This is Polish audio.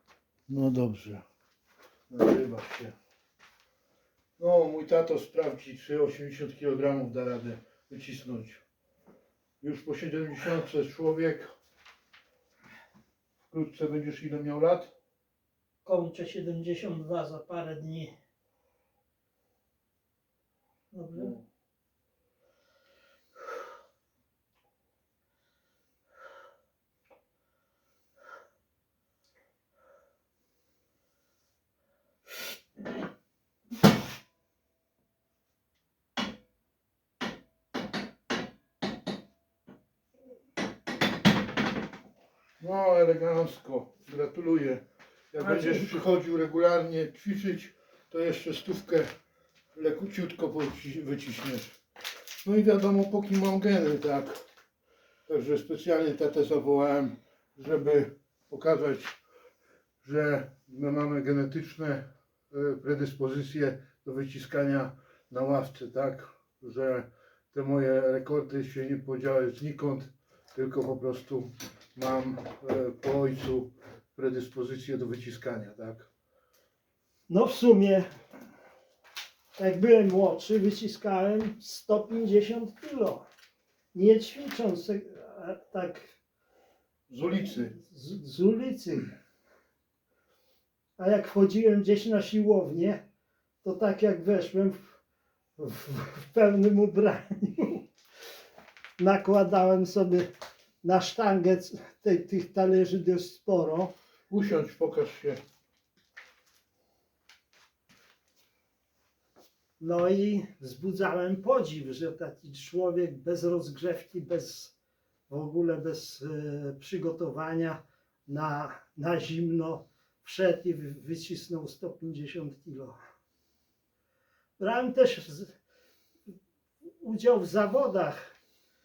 No dobrze. Nagrywa się. No, mój tato sprawdzi, czy 80 kg da radę wycisnąć. Już po 70 człowiek. Wkrótce będziesz ile miał lat? Kończę 72 za parę dni. Dobrze? No. No, elegancko. Gratuluję. Jak będziesz przychodził regularnie ćwiczyć, to jeszcze stówkę lekuciutko poci- wyciśniesz. No i wiadomo, póki mam geny, tak. Także specjalnie tatę zawołałem, żeby pokazać, że my mamy genetyczne e, predyspozycje do wyciskania na ławce, tak. Że te moje rekordy się nie podziały znikąd, tylko po prostu mam e, po ojcu predyspozycję do wyciskania, tak. No w sumie, jak byłem młodszy, wyciskałem 150 kilo. Nie ćwicząc, a tak Z ulicy. z, z ulicy. A jak wchodziłem gdzieś na siłownię, to tak jak weszłem w, w, w pełnym ubraniu, nakładałem sobie na sztangę tej, tych talerzy dość sporo. Usiądź, pokaż się. No i wzbudzałem podziw, że taki człowiek bez rozgrzewki, bez w ogóle bez e, przygotowania na, na zimno wszedł i wy- wycisnął 150 kilo. Brałem też z, udział w zawodach